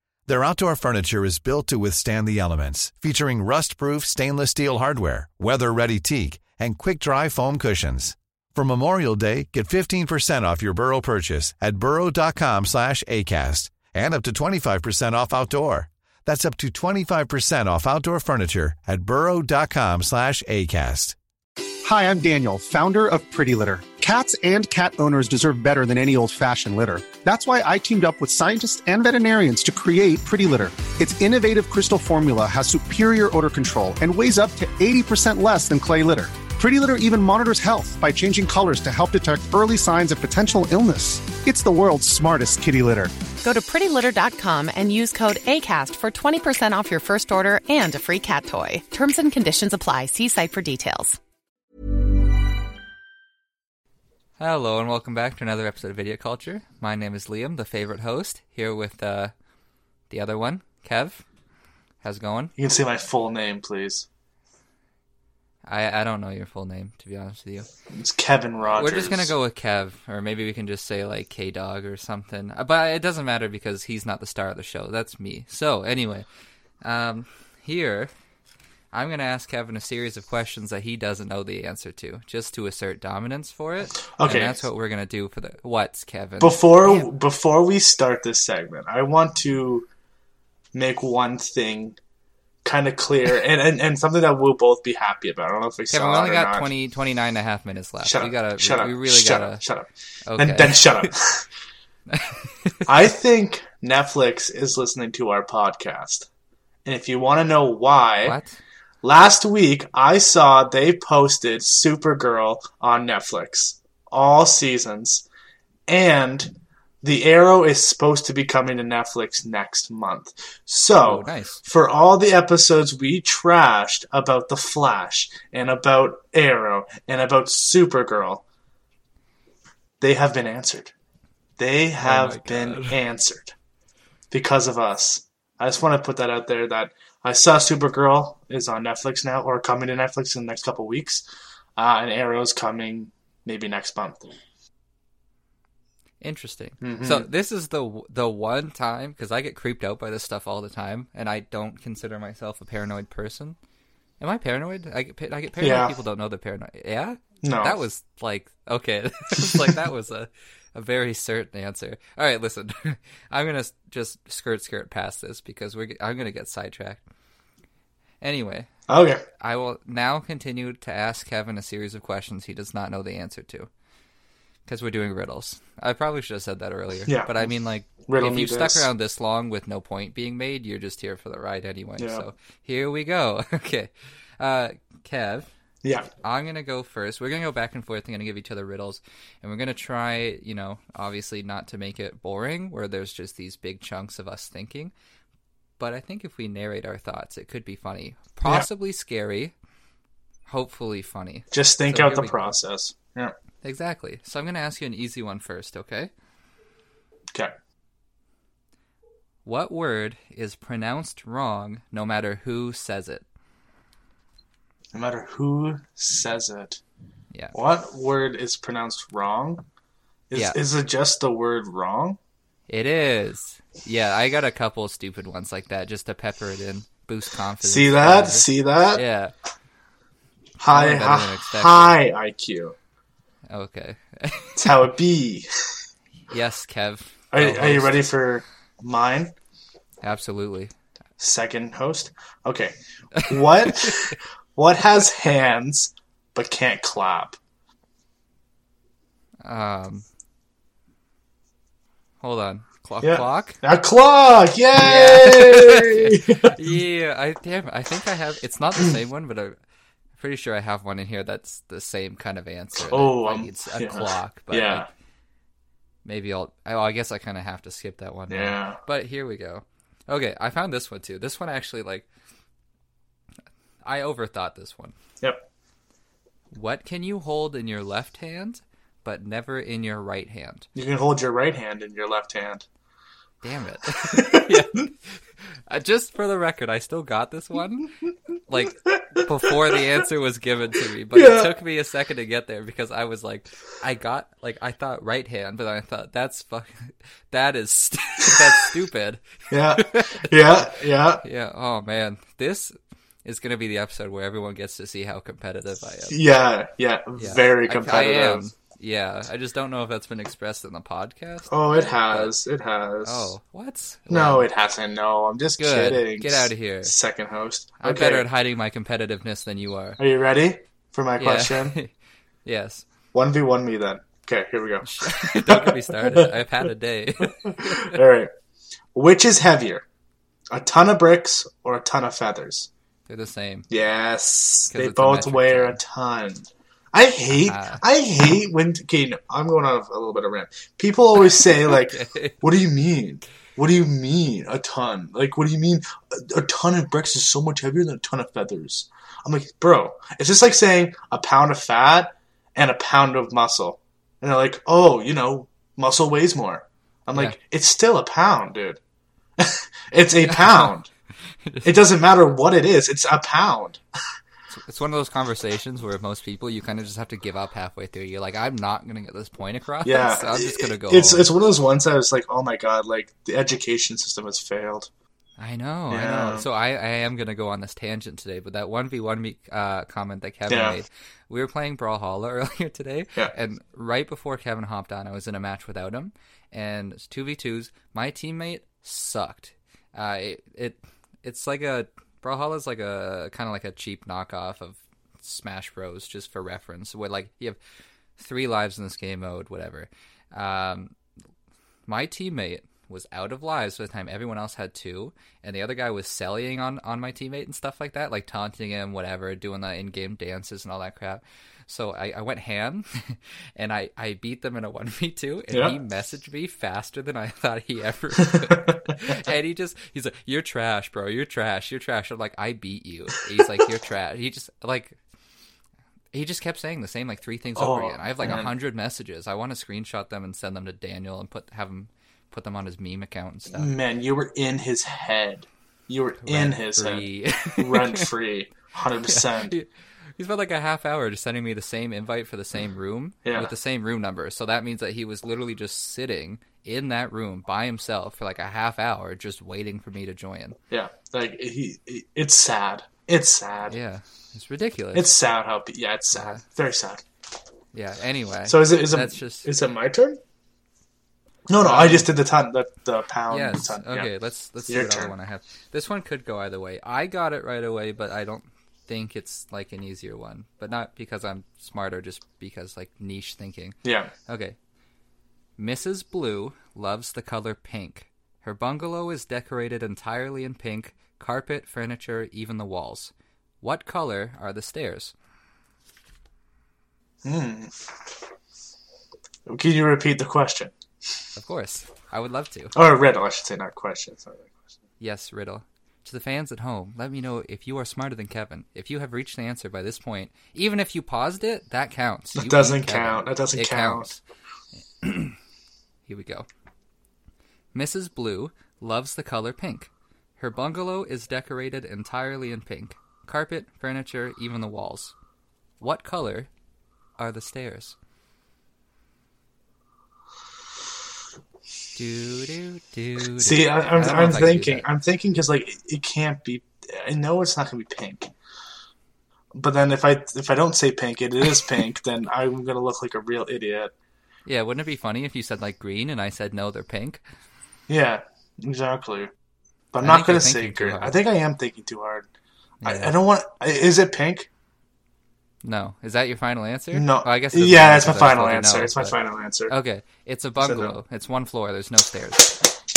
Their outdoor furniture is built to withstand the elements, featuring rust-proof stainless steel hardware, weather-ready teak, and quick-dry foam cushions. For Memorial Day, get 15% off your Burrow purchase at burrow.com slash ACAST and up to 25% off outdoor. That's up to 25% off outdoor furniture at burrow.com slash ACAST. Hi, I'm Daniel, founder of Pretty Litter. Cats and cat owners deserve better than any old-fashioned litter. That's why I teamed up with scientists and veterinarians to create Pretty Litter. Its innovative crystal formula has superior odor control and weighs up to 80% less than clay litter. Pretty Litter even monitors health by changing colors to help detect early signs of potential illness. It's the world's smartest kitty litter. Go to prettylitter.com and use code ACAST for 20% off your first order and a free cat toy. Terms and conditions apply. See site for details. Hello and welcome back to another episode of Video Culture. My name is Liam, the favorite host, here with uh, the other one, Kev. How's it going? You can say my full name, please. I, I don't know your full name, to be honest with you. It's Kevin Rogers. We're just gonna go with Kev, or maybe we can just say like K Dog or something. Uh, But it doesn't matter because he's not the star of the show. That's me. So anyway, um, here I'm gonna ask Kevin a series of questions that he doesn't know the answer to, just to assert dominance for it. Okay. and that's what we're gonna do for the what's Kevin. Before before we start this segment, I want to make one thing kind of clear and, and, and something that we'll both be happy about. I don't know if we Kevin, saw we only got not. 20, 29 and a half minutes left. Shut we up. gotta, shut we, up. we really shut gotta. Up, shut up. Okay. Then, then shut up. I think Netflix is listening to our podcast. And if you want to know why, What? Last week I saw they posted Supergirl on Netflix, all seasons, and The Arrow is supposed to be coming to Netflix next month. So, Oh, nice. for all the episodes we trashed about The Flash and about Arrow and about Supergirl, they have been answered. They oh have Oh been answered because of us. I just want to put that out there that I saw Supergirl is on Netflix now or coming to Netflix in the next couple weeks, uh, and Arrow's coming maybe next month. Interesting. Mhm. So this is the the one time because I get creeped out by this stuff all the time, and I don't consider myself a paranoid person. Am I paranoid? I get I get paranoid. Yeah. People don't know they're paranoid. Yeah. No, That was like okay. it's like that was a a very certain answer. All right, listen. I'm gonna just skirt skirt past this because we're I'm gonna get sidetracked. Anyway, okay. I will now continue to ask Kevin a series of questions he does not know the answer to. Because we're doing riddles. I probably should have said that earlier. Yeah. But I mean, like, Riddle if you've stuck this. around this long with no point being made, you're just here for the ride anyway. Yeah. So here we go. okay. Uh, Kev, Yeah. I'm going to go first. We're going to go back and forth. I'm going to give each other riddles. And we're going to try, you know, obviously not to make it boring, where there's just these big chunks of us thinking. But I think if we narrate our thoughts, it could be funny. Possibly scary. Hopefully funny. Just think So out the go. process. Yeah. Exactly. So I'm going to ask you an easy one first, okay? Okay. What word is pronounced wrong no matter who says it? No matter who says it, Yeah. what word is pronounced wrong? Is, Yeah. is it just the word wrong? It is. Yeah, I got a couple stupid ones like that just to pepper it in, boost confidence. See that? See that? Yeah. High, better high, IQ. Okay. That's how it be. yes, Kev. Are, are you ready for mine? Absolutely. Second host. Okay. What? what has hands but can't clap? Um. Hold on. Clock. Yeah. Clock. A clock! Yay! yeah. I damn. I think I have. It's not the same one, but I'm Pretty sure I have one in here that's the same kind of answer. Oh, like, um, it's a yeah. clock. But Yeah. like, maybe I'll. Oh, I guess I kind of have to skip that one. Yeah. But here we go. Okay, I found this one too. This one actually like. I overthought this one. Yep. What can you hold in your left hand, but never in your right hand? You can hold your right hand in your left hand. Damn it. yeah. Uh, Just for the record, I still got this one. Like before the answer was given to me, but Yeah. it took me a second to get there because I was like, I got like I thought right hand, but I thought that's fuck, that is st- that's stupid. Yeah. yeah. Yeah. Yeah. Oh man, this is gonna be the episode where everyone gets to see how competitive I am. Yeah. Yeah. Yeah. Very competitive. I, am. Yeah, I just don't know if that's been expressed in the podcast. Oh, it has. It has. Oh, what? No, it hasn't. No, I'm just Good. kidding. Get outta here. Second host. I'm Okay. better at hiding my competitiveness than you are. Are you ready for my Yeah. question? yes. 1v1 me then. Okay, here we go. Don't get me started. I've had a day. All right. Which is heavier? A ton of bricks or a ton of feathers? They're the same. Yes, They a both metric weigh a ton. I hate Ah. I hate when okay, no, I'm going on a little bit of rant. People always say like Okay. what do you mean? What do you mean a ton? Like what do you mean a, a ton of bricks is so much heavier than a ton of feathers? I'm like, bro, it's just like saying a pound of fat and a pound of muscle. And they're like, oh, you know, muscle weighs more. I'm like, it's still a pound, dude. it's a pound. It doesn't matter what it is, it's a pound. It's one of those conversations where most people you kind of just have to give up halfway through. You're like, I'm not gonna get this point across. Yeah, so I'm just gonna go. It's home. it's one of those ones that was like, oh my god, like the education system has failed. I know, I know. So I, I am gonna go on this tangent today, but that one v one uh, comment that Kevin Yeah. made, we were playing Brawlhalla earlier today, Yeah. and right before Kevin hopped on, I was in a match without him, and it's two v twos. My teammate sucked. Uh, it, it it's like a Brawlhalla is like a kind of like a cheap knockoff of Smash Bros. Just for reference, where like you have three lives in this game mode, whatever. Um, my teammate was out of lives by the time everyone else had two, and the other guy was selling on on my teammate and stuff like that, like taunting him, whatever, doing the in-game dances and all that crap. So I, I went ham, and I, I beat them in a one v two, and Yeah. he messaged me faster than I thought he ever could. and he just he's like, "You're trash, bro. You're trash. You're trash." I'm like, "I beat you." He's like, "You're trash." He just like. He just kept saying the same like three things over Oh, again. I have like a hundred messages. I want to screenshot them and send them to Daniel and put have him put them on his meme account and stuff. Man, you were in his head. You were in his Free. head, rent free, hundred percent. He- spent like a half hour just sending me the same invite for the same room Yeah. with the same room number. So that means that he was literally just sitting in that room by himself for like a half hour, just waiting for me to join. Yeah, like he, he- it's sad. It's sad. Yeah, it's ridiculous. It's sad how. Yeah, it's sad. Very sad. yeah. Anyway, So is it is it just- is it my turn? No, no, I um, just did the ton, the the pound. yes. Okay, yeah. let's let's see Your what other one I have. This one could go either way. I got it right away, but I don't think it's like an easier one. But not because I'm smarter, just because like niche thinking. Yeah. Okay. Mrs. Blue loves the color pink. Her bungalow is decorated entirely in pink, carpet, furniture, even the walls. What color are the stairs? Hmm. Can you repeat the question? Of course. I would love to. Or riddle, I should say, not question. Sorry. Yes, Riddle. To the fans at home, let me know if you are smarter than Kevin. If you have reached the answer by this point, even if you paused it, that counts. That You doesn't count. That doesn't It count. counts. Here we go. Mrs. Blue loves the color pink. Her bungalow is decorated entirely in pink. Carpet, furniture, even the walls. What color are the stairs? Do do do. See, I, I'm, know I'm if I can do thinking. I'm thinking because like it, it can't be. I know it's not gonna be pink. But then if I if I don't say pink, it is pink. then I'm gonna look like a real idiot. Yeah, wouldn't it be funny if you said like green and I said no, they're pink? Yeah, exactly. But I'm I not gonna say green. I think I am thinking too hard. Yeah. I, I don't want. Is it pink? No, is that your final answer? No. Well, I guess. yeah, it's my final answer. no, it's my but- final answer. Okay, it's a no. bungalow. It's one floor. There's no stairs.